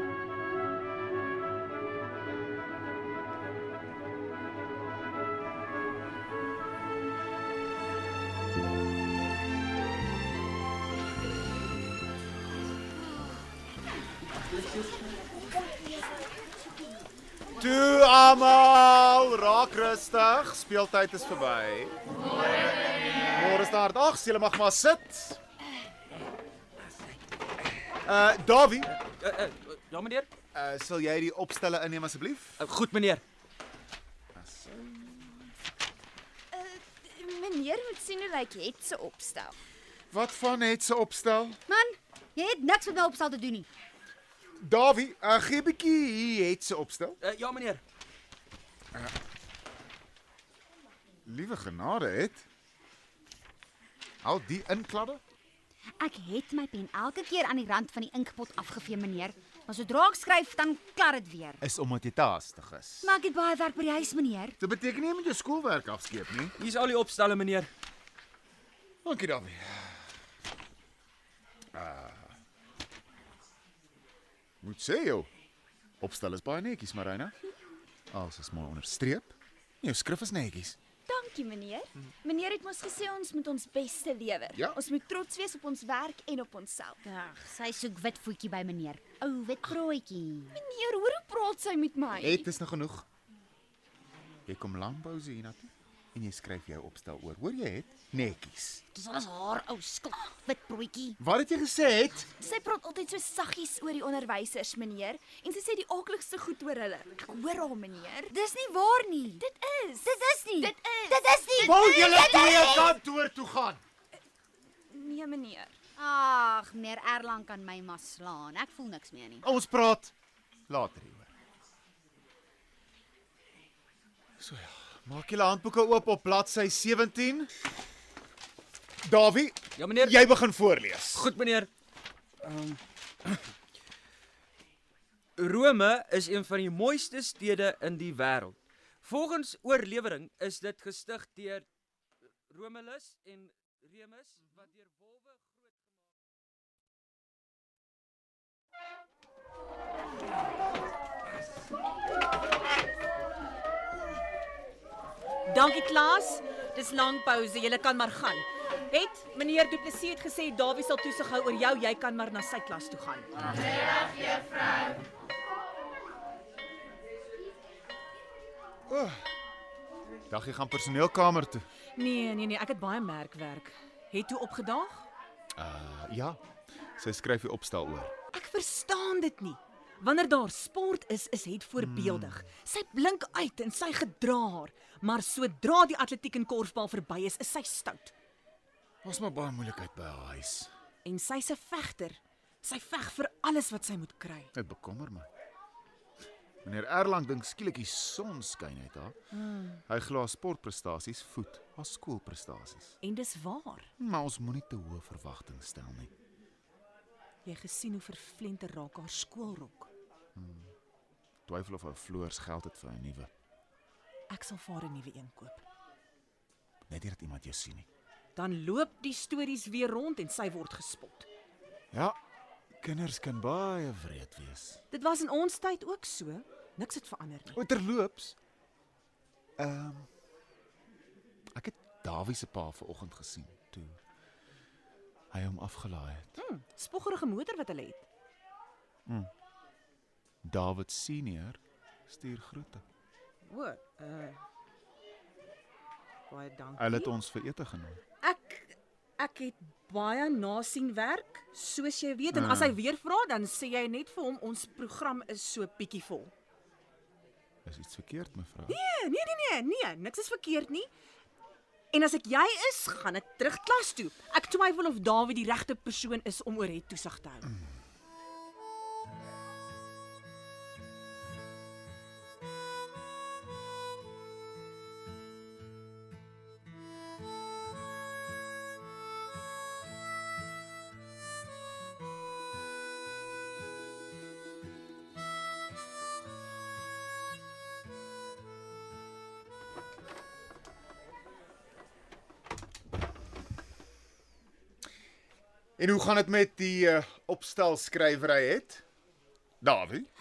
Toe almal, raak rustig. Speeltyd is verby. Môre is daar dag, jy mag maar sit. Uh Davie, Uh, uh, ja meneer. uh, sal jy die opstelle inneem asseblief? Uh, goed meneer. Meneer moet sien hoe lyk het se opstel. Wat van het se opstel? Man, jy het niks met my opstel te doen nie. Davie, uh, gee 'n bietjie hier het se opstel. Uh, ja meneer. Liewe genade het. Al die inkladde? Ek het my pen elke keer aan die rand van die inkpot afgevee, meneer. Maar sodra ek skryf, dan klaar dit weer. Is omdat jy taastig is. Maar ek het baie werk by die huis, meneer. Dit beteken nie jy moet jou skoolwerk afskeep nie. Hier's al die opstelle meneer. Dankie Davie. Ah. Moet sê jou. Opstel is baie netjies, Marina. Alles is mooi onderstreep. Jou skrif is netjies. Dankie meneer. Meneer het mos gesê ons moet ons bes te lewer. Ja. Ons moet trots wees op ons werk en op onsself. Ag, sy soek wit voetjie by meneer. Ou wit broodjie. Meneer, hoor hoe praat sy met my? Het is nog genoeg. Jy kom landbouse hiernatoe en jy skryf jou opstel oor. Hoor jy het netjies. Dis alles haar ou skla, wit broodjie. Wat het jy gesê het? Sy praat altyd so saggies oor die onderwysers, meneer, en sy sê die aakligste goed oor hulle. Ek hoor haar, meneer. Dis nie waar nie. Dit Is. dit is nie. Dit is. Dit is nie. Wou julle twee kantoor toe gaan? Nee, meneer. Ag, meneer Erlang kan my maar slaan. Ek voel niks meer nie. Ons praat later hieroor. So ja, maak julle handboeke oop op bladsy 17. Dawie, Ja meneer. jy begin voorlees. Goed meneer. Um, Rome is een van die mooiste stede in die wêreld. Volgens oorlewering is dit gestig deur Romulus en Remus wat deur wolwe groot Dankie Klaas. Dis lank pouse. Jy kan maar gaan. Het meneer Du Plessis het gesê Dawie sal toesig hou oor jou. Jy kan maar na sy klas toe gaan. Dag jy gaan personeelkamer toe. Nee, nee, nee, ek het baie merkwerk. Het toe opgedaag? Uh, ja. Sy skryf die opstel oor. Ek verstaan dit nie. Wanneer daar sport is, is het voorbeeldig. Sy blink uit en sy gedra haar, maar sodra die atletiek en korfbal verby is, is sy stout. Ons maar baie moeilikheid by haar huis. En sy's 'n vegter. Sy veg vir alles wat sy moet kry. Dit bekommer my. Meneer Erlang dink skielik die son skyn uit haar. Hy glo haar sportprestasies voed haar skoolprestasies. En dis waar. Maar ons moenie te hoë verwagtinge stel nie. Jy gesien hoe vervlenter raak haar skoolrok. Twyfel of hy floors geld het vir 'n nuwe. Ek sal vir haar 'n nuwe een koop. Net nie dat iemand jou sien nie. Dan loop die stories weer rond en sy word gespot. Ja, kinders kan baie wreed wees. Dit was in ons tyd ook so. Niks het verander nie. Oterloops. Ehm um, Ek het Dawie se pa vanoggend gesien toe hy hom afgelaai het. Hm, spoggerige motor wat hulle het. David senior stuur groete. O, uh baie dankie. Hulle het ons vir ete genooi. Ek ek het baie nasien werk, soos jy weet, en as Ah. hy weer vra, dan sê jy net vir hom ons program is so bietjie vol. Is iets verkeerd mevrou? Nee, nee, nee, nee, nee, niks is verkeerd nie. En as ek jy is, gaan ek terug klas toe. Ek twyfel of Dawie die regte persoon is om oor het toesig te hou. En hoe gaan dit met die uh, opstel skrywery het? Dawie,